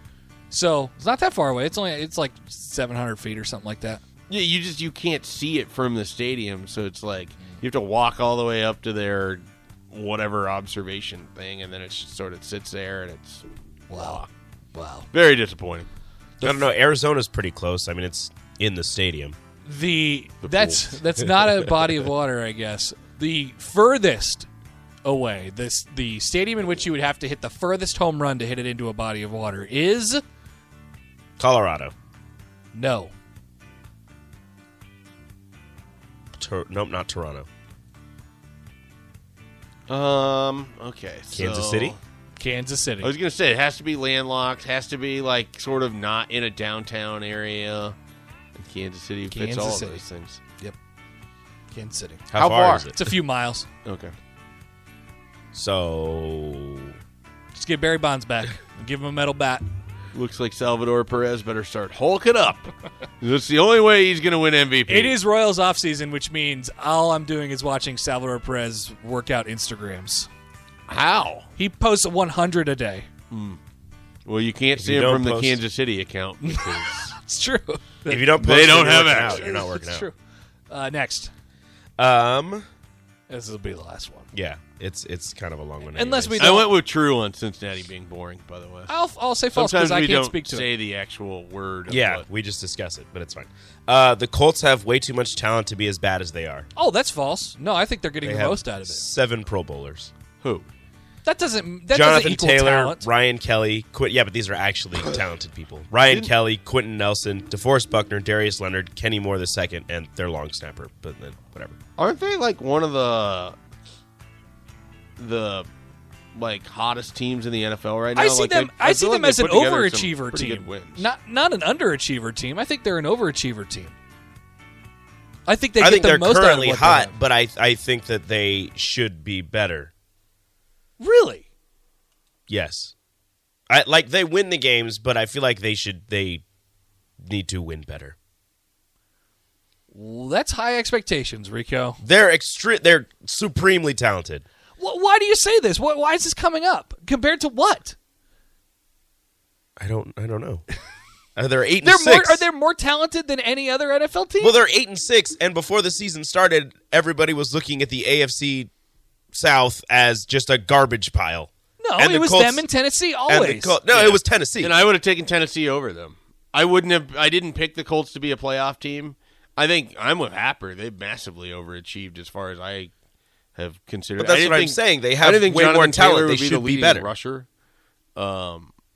So it's not that far away. It's only it's like 700 feet or something like that. Yeah, you just you can't see it from the stadium, so it's like you have to walk all the way up to their whatever observation thing, and then it just sort of sits there, and it's Wow, wow. very disappointing. I don't know. Arizona's pretty close. I mean, it's in the stadium. The, that's that's not a body of water, I guess. The furthest away, this the stadium in which you would have to hit the furthest home run to hit it into a body of water is Colorado. no. Tor- nope, not Toronto. Um. Okay. Kansas so- City? Kansas City. Oh, I was gonna say it has to be landlocked, has to be like sort of not in a downtown area. And Kansas City fits Kansas all City. of those things. Kansas City. How, How far, far? is it? It's a few miles. Okay. So Just get Barry Bonds back. Give him a metal bat. Looks like Salvador Perez better start hulking up. That's the only way he's gonna win MVP. It is Royals offseason, which means all I'm doing is watching Salvador Perez workout Instagrams. how? He posts 100 a day. Well, you can't see you him don't from the post- Kansas City account. because- It's true. if you don't, post They it, don't you're have working access. out. You're not working it's out. true. Uh, next. Um, This will be the last one. yeah, it's it's kind of a long one. Unless we anyways. Uh, I don't- went with true on Cincinnati being boring. By the way, I'll, I'll say false sometimes because we I can't don't speak to say it. the actual word. of yeah, what- we just discuss it, but it's fine. Uh, the Colts have way too much talent to be as bad as they are. Oh, that's false. No, I think they're getting They the have most out of it. seven Pro Bowlers. who? That doesn't. That doesn't Jonathan equal Taylor, talent. Ryan Kelly, Quint. Yeah, but these are actually talented people. Ryan Kelly, Quentin Nelson, DeForest Buckner, Darius Leonard, Kenny Moore the second, and their long snapper. But then whatever. Aren't they like one of the the like hottest teams in the NFL right now? I see Like, them. they- I, feel see like them they as an put together some overachiever pretty team, good wins. not not an underachiever team. I think they're an overachiever team. I think they. I get think the they're most out of currently what they hot, have. but I I think that they should be better. Really, Yes, I like they win the games, but I feel like they should they need to win better. Well, that's high expectations, Rico. They're extre- They're supremely talented. Wh- why do you say this? Wh- why is this coming up compared to what? I don't. I don't know. Are they Uh, eight? and They're more six? are they more talented than any other NFL team? Well, they're eight and six, and before the season started, everybody was looking at the AFC South as just a garbage pile. no, and it the was Colts- them in Tennessee And the always. Col- no, it was Tennessee. And I would have taken Tennessee over them. I wouldn't have. I didn't pick the Colts to be a playoff team. I think I'm with Happer. They massively overachieved as far as I have considered. But that's I didn't what I'm think- saying. They I have didn't think way Jonathan more talent. Taylor They would be should the be leading better. rusher. Um,